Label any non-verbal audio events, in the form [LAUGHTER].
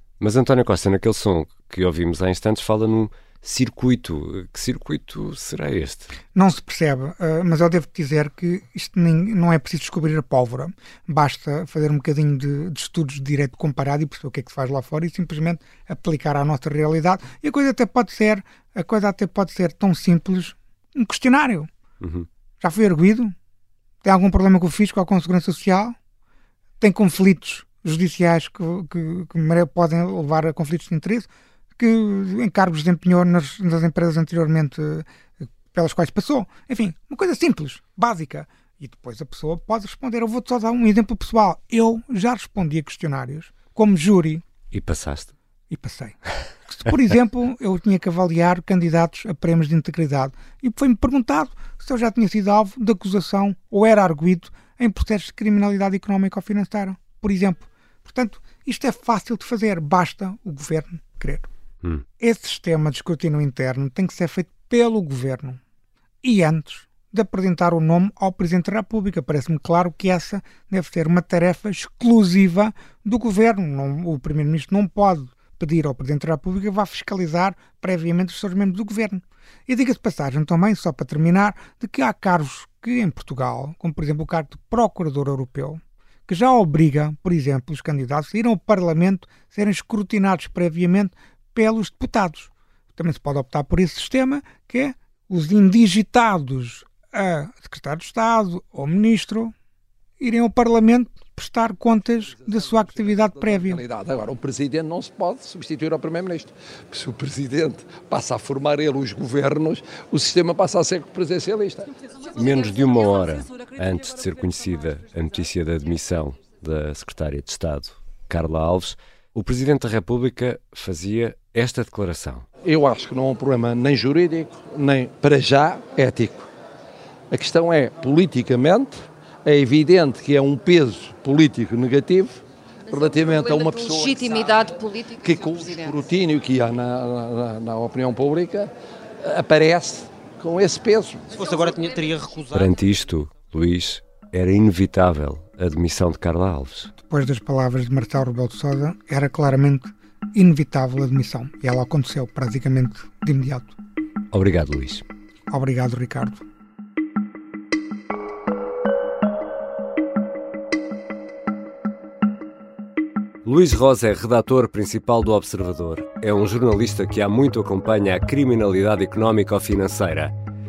Mas António Costa, naquele som que ouvimos há instantes, fala num circuito. Que circuito será este? Não se percebe, uh, mas eu devo dizer que isto nem, não é preciso descobrir a pólvora. Basta fazer um bocadinho de, de, estudos de direito comparado e perceber o que é que se faz lá fora e simplesmente aplicar à nossa realidade. E a coisa até pode ser, a coisa até pode ser tão simples, um questionário. Uhum. Já foi arguído? Tem algum problema com o fisco ou com a segurança social? Tem conflitos judiciais que, que, que podem levar a conflitos de interesse? Que encargos desempenhou nas, nas empresas anteriormente pelas quais passou. Enfim, uma coisa simples, básica. E depois a pessoa pode responder. Eu vou-te só dar um exemplo pessoal. Eu já respondi a questionários como júri. E passaste? E passei. [LAUGHS] Se, por exemplo, eu tinha que avaliar candidatos a prémios de integridade e foi-me perguntado se eu já tinha sido alvo de acusação ou era arguído em processos de criminalidade económica ou financeira, por exemplo. Portanto, isto é fácil de fazer, basta o governo querer. Hum. Esse sistema de escrutínio interno tem que ser feito pelo governo e antes de apresentar o nome ao Presidente da República. Parece-me claro que essa deve ser uma tarefa exclusiva do governo. Não, o Primeiro-Ministro não pode pedir ao Presidente da República vá fiscalizar previamente os seus membros do governo. E diga-se passagem também, só para terminar, de que há cargos que em Portugal, como por exemplo o cargo de Procurador Europeu, que já obriga, por exemplo, os candidatos a ir ao Parlamento serem escrutinados previamente pelos deputados. Também se pode optar por esse sistema, que é os indigitados a secretário de Estado ou ministro irem ao Parlamento prestar contas da sua atividade prévia. Agora, o Presidente não se pode substituir ao Primeiro-Ministro. Se o Presidente passa a formar ele os governos, o sistema passa a ser presidencialista. Menos de uma hora antes de ser conhecida a notícia da admissão da Secretária de Estado, Carla Alves, o Presidente da República fazia esta declaração. Eu acho que não há um problema nem jurídico, nem, para já, ético. A questão é, politicamente, é evidente que é um peso político negativo relativamente a uma pessoa legitimidade política que com o escrutínio que há na, na, na, opinião pública aparece com esse peso. Se fosse agora teria recusado. Perante isto, Luís, era inevitável a demissão de Carla Alves. Depois das palavras de Marcelo Rebelo de Sousa, era claramente inevitável a demissão. E ela aconteceu praticamente de imediato. Obrigado, Luís. Obrigado, Ricardo. Luís Rosa é redator principal do Observador. É um jornalista que há muito acompanha a criminalidade económica ou financeira.